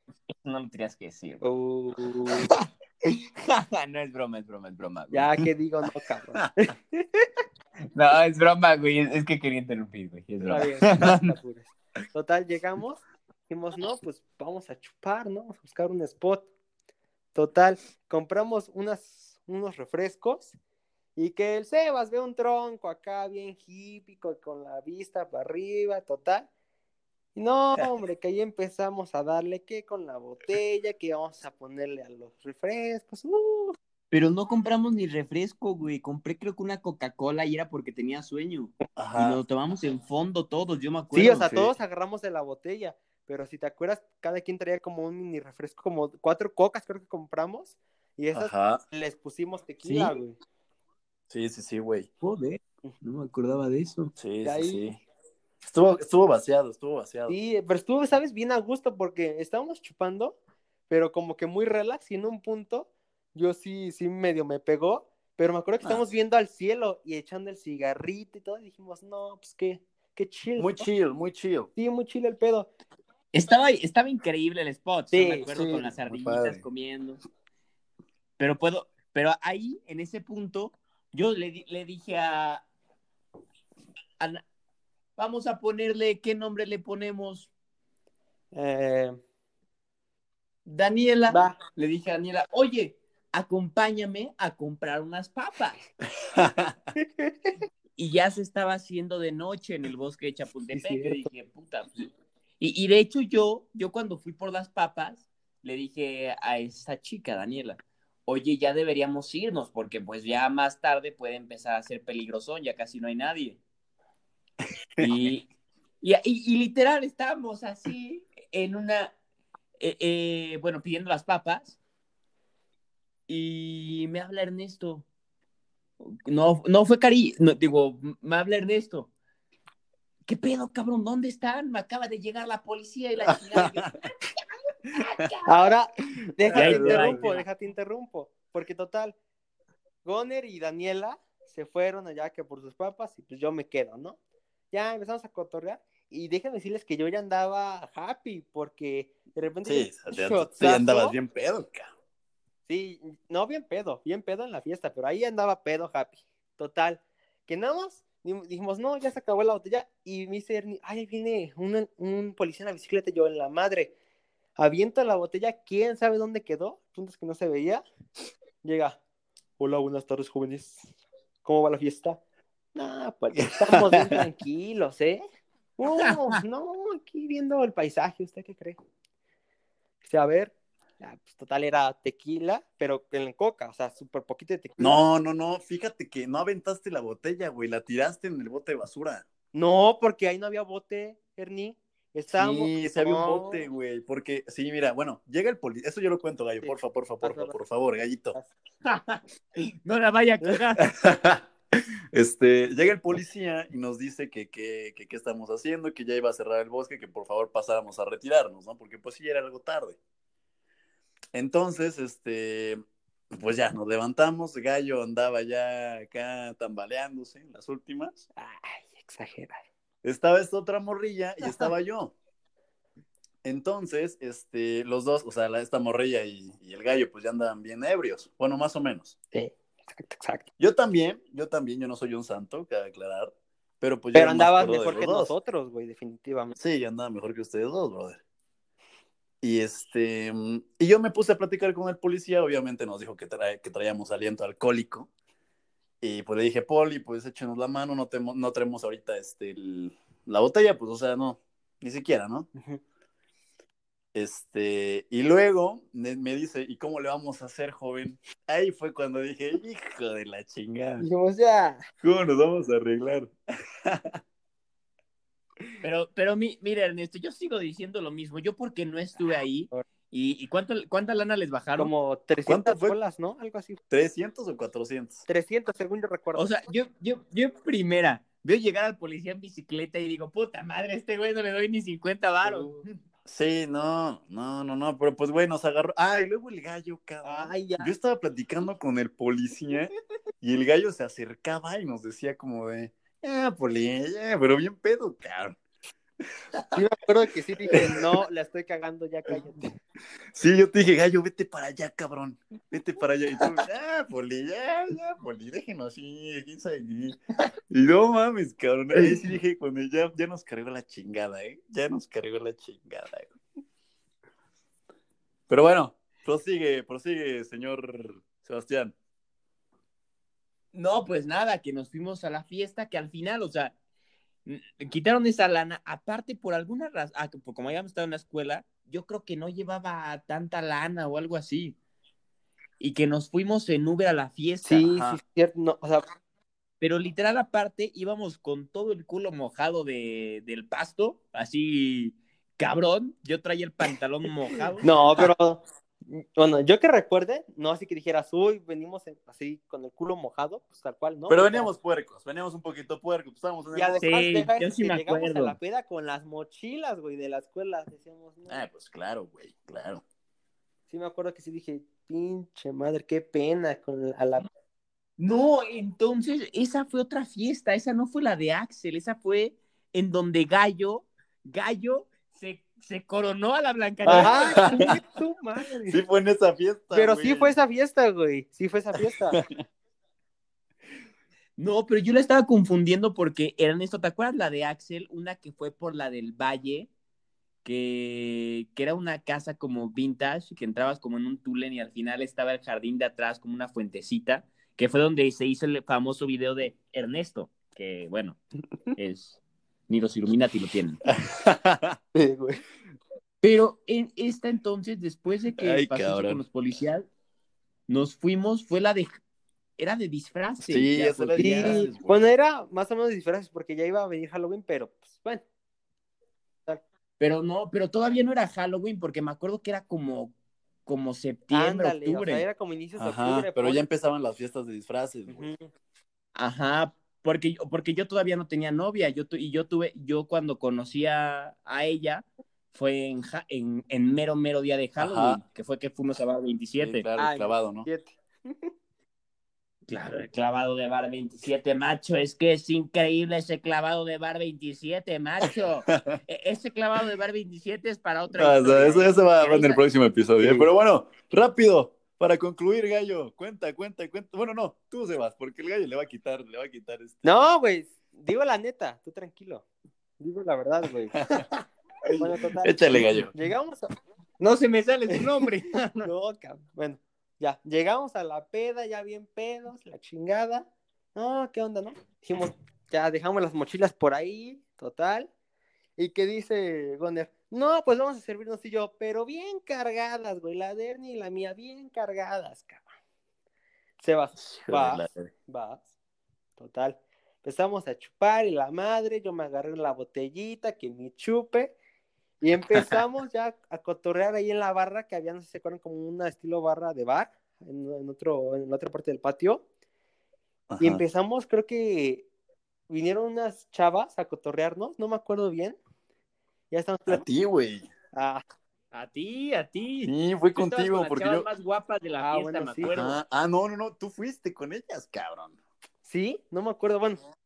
No lo tenías que decir. Uh, no es broma, es broma, es broma. güey. ya que digo, no, cabrón. No, es broma, güey. Es que quería interrumpir, güey. Es Está bien, no. Total, llegamos, dijimos, no, pues vamos a chupar, ¿no? Vamos a buscar un spot. Total, compramos unas, unos refrescos y que el Sebas ve un tronco acá bien hippie, con la vista para arriba, total. Y no, hombre, que ahí empezamos a darle que con la botella, que vamos a ponerle a los refrescos. uh, Pero no compramos ni refresco, güey. Compré creo que una Coca-Cola y era porque tenía sueño. Y Ajá. lo tomamos en fondo todos, yo me acuerdo. Sí, o sea, sí. todos agarramos de la botella, pero si te acuerdas, cada quien traía como un mini refresco, como cuatro cocas creo que compramos, y esas Ajá. les pusimos tequila, ¿Sí? güey. Sí, sí, sí, güey. Joder, no me acordaba de eso. Sí, De sí, ahí- sí. Estuvo, estuvo vaciado, estuvo vaciado. Sí, pero estuvo, ¿sabes? Bien a gusto porque estábamos chupando, pero como que muy relax y en un punto yo sí, sí medio me pegó, pero me acuerdo que Ah. estamos viendo al cielo y echando el cigarrito y todo, y dijimos, no, pues qué, qué chill. Muy ¿no? chill, muy chill. Sí, muy chill el pedo. Estaba, estaba increíble el spot, Sí, me acuerdo sí, con las padre. comiendo. Pero puedo, pero ahí, en ese punto, yo le, le dije a, a vamos a ponerle, ¿qué nombre le ponemos? Eh, Daniela. va, Le dije a Daniela, oye, acompáñame a comprar unas papas. Y ya se estaba haciendo de noche en el bosque de Chapultepec. Sí, cierto. dije, puta. pues". Y, y de hecho yo, yo cuando fui por las papas, le dije a esa chica, Daniela, oye, ya deberíamos irnos porque pues ya más tarde puede empezar a ser peligrosón, ya casi no hay nadie. Y, y, y- y literal estábamos así en una, eh, eh, bueno, pidiendo las papas y me habla Ernesto. No, no fue Cari, no, digo, me habla Ernesto. ¿Qué pedo, cabrón? ¿Dónde están? Me acaba de llegar la policía y la Ahora, déjate interrumpo, déjate interrumpo, porque total, Goner y Daniela se fueron allá que por sus papas y pues yo me quedo, ¿no? Ya empezamos a cotorrear y déjenme decirles que yo ya andaba happy porque de repente Sí, ya andabas bien pedo, cabrón. Sí, no bien pedo, bien pedo en la fiesta, pero ahí andaba pedo happy. Total, que nada más di- dijimos, no, ya se acabó la botella. Y me dice Ernie, ay, ahí viene un, un policía en la bicicleta. Yo en la madre, aviento la botella, quién sabe dónde quedó, puntos que no se veía. Llega, hola, buenas tardes, jóvenes. ¿Cómo va la fiesta? No, pues estamos bien tranquilos, ¿eh? No, no, aquí viendo el paisaje, ¿usted qué cree? Dice, a ver, ya, pues total era tequila, pero en coca, o sea, súper poquito de tequila. No, no, no, fíjate que no aventaste la botella, güey, la tiraste en el bote de basura. No, porque ahí no había bote, Ernie. Estábamos... Sí, se había un bote, güey, porque, sí, mira, bueno, llega el policía, eso yo lo cuento, gallo, Sí. porfa, porfa, porfa, por favor, gallito. no la vaya a cagar. Este, llega el policía y nos dice que que, que qué estamos haciendo, que ya iba a cerrar el bosque, que por favor pasáramos a retirarnos, ¿no? Porque pues sí, era algo tarde. Entonces, este, pues ya nos levantamos, Gallo andaba ya acá tambaleándose en las últimas. Ay, exagera. Estaba esta otra morrilla y estaba yo. Entonces, este, los dos, o sea, la- esta morrilla y, y el gallo, pues ya andaban bien ebrios. Bueno, más o menos. Sí, exacto. Yo también, yo también, yo no soy un santo, cabe aclarar. Pero pues Pero andabas mejor que dos. nosotros, güey, definitivamente. Sí, yo andaba mejor que ustedes dos, brother. Y este, y yo me puse a platicar con el policía, obviamente nos dijo que, trae- que traíamos aliento alcohólico. Y pues le dije, Poli, pues échenos la mano, no, temo- no traemos ahorita este, el- la botella, pues o sea, no, ni siquiera, ¿no? Ujú. Este, y luego me, dice, ¿y cómo le vamos a hacer, joven? Ahí fue cuando dije, hijo de la chingada, Dijimos, ya. ¿cómo nos vamos a arreglar? Pero, pero mi, mira, Ernesto, yo sigo diciendo lo mismo. Yo porque no estuve ahí. ¿Y, y cuánto, cuánta lana les bajaron? Como 300 fue? bolas, ¿no? Algo así. ¿300 o 400? 300, según yo recuerdo. O sea, yo, yo, yo en primera veo llegar al policía en bicicleta y digo, puta madre, a este güey no le doy ni 50 varos. Sí, no, no, no, no, pero pues güey, nos agarró. Ah, y luego el gallo, cabrón. Ay, ya. Yo estaba platicando con el policía y el gallo se acercaba y nos decía como de, ah, poli, ya, pero bien pedo, cabrón. Sí, me acuerdo que sí dije, no, la estoy cagando, ya cállate. Sí, yo te dije, gallo, vete para allá, cabrón. Vete para allá. Y tú, ya, Poli, ya, ya, Poli, déjenos así, quién sabe qué". Y no mames, cabrón. Ahí sí dije, cuando ya, ya nos cargó la chingada, ¿eh? Ya nos cargó la chingada, güey. Pero bueno, prosigue, prosigue, señor Sebastián. No, pues nada, que nos fuimos a la fiesta, que al final, o sea, quitaron esa lana, aparte por alguna razón, ah, como habíamos estado en la escuela, yo creo que no llevaba tanta lana o algo así. Y que nos fuimos en Uber a la fiesta. Sí, Ajá. sí, cierto. No, o sea, Pero literal aparte íbamos con todo el culo mojado de, del pasto, así cabrón. Yo traía el pantalón mojado. no, pero bueno, yo que recuerde, no así que dijeras, uy, venimos en- así con el culo mojado, pues tal cual, ¿no? Pero veníamos puercos, veníamos un poquito puercos. Estábamos en el... Y además, Sí, deja yo eso, sí llegamos a la peda con las mochilas, güey, de la escuela. Decíamos, no. Ah, pues claro, güey, claro. Sí, me acuerdo que sí dije, pinche madre, qué pena con a la. No, entonces esa fue otra fiesta, esa no fue la de Axel, esa fue en donde Gallo, Gallo se, coronó a la Blancanieves. Ajá, tu madre. Sí fue en esa fiesta, Pero güey. sí fue esa fiesta, güey. Sí fue esa fiesta. No, pero yo la estaba confundiendo porque eran esto, ¿te acuerdas la de Axel? Una que fue por la del Valle, que, que era una casa como vintage, que entrabas como en un túnel y al final estaba el jardín de atrás como una fuentecita, que fue donde se hizo el famoso video de Ernesto, que bueno, es ni los Illuminati lo tienen. Sí, güey. Pero en esta entonces, después de que Ay, pasó cabrón. con los policías, nos fuimos, fue la de, era de disfraces. Sí, ya era de disfraces. Bueno, era más o menos disfraces porque ya iba a venir Halloween, pero pues bueno. Pero no, pero todavía no era Halloween porque me acuerdo que era como, como septiembre, Ándale, o octubre. sea, era como inicios de octubre. pero ya empezaban las fiestas de disfraces, güey. Ajá, porque, porque yo todavía no tenía novia, yo tu- y yo tuve, yo cuando conocí a, a ella fue en, ja- en, en mero, mero día de Halloween, Ajá. que fue que fuimos a Bar 27. Sí, claro, Ay, clavado, ¿no? Claro, el clavado de bar 27, macho. Es que es increíble ese clavado de bar 27, macho. E- ese clavado de bar 27 es para otra historia. eso, eso va, va en el próximo episodio. ¿eh? Sí. Pero bueno, rápido, para concluir, gallo, cuenta, cuenta, cuenta. Bueno, no, tú Sebas, porque el gallo le va a quitar, le va a quitar este. No, güey, digo la neta, tú tranquilo. Digo la verdad, güey. Bueno, total. Échale, gallo. Llegamos a... No se me sale su nombre. No, cabrón. Bueno, ya, llegamos a la peda, ya bien pedos, la chingada. No, ¿qué onda, no? Dijimos, ya dejamos las mochilas por ahí, total. ¿Y qué dice Goner? No, pues vamos a servirnos y yo, pero bien cargadas, güey. La de Ernie y la mía, bien cargadas, cabrón. Sebas, vas, vas. Total. Empezamos a chupar y la madre, yo me agarré la botellita, que mi chupe. Y empezamos ya a cotorrear ahí en la barra, que había, no sé si se acuerdan, como una estilo barra de bar, en, en otro, en la otra parte del patio. Ajá. Y empezamos, creo que vinieron unas chavas a cotorrearnos, no me acuerdo bien. Ya estamos A ti, güey. Ah, A ti, a ti. Sí, Tú estabas contigo, con porque yo. más guapas de la Ah, fiesta, bueno, me sí. acuerdo. Ah, ah, no, no, no, tú fuiste con ellas, cabrón. sí, no me acuerdo. Bueno,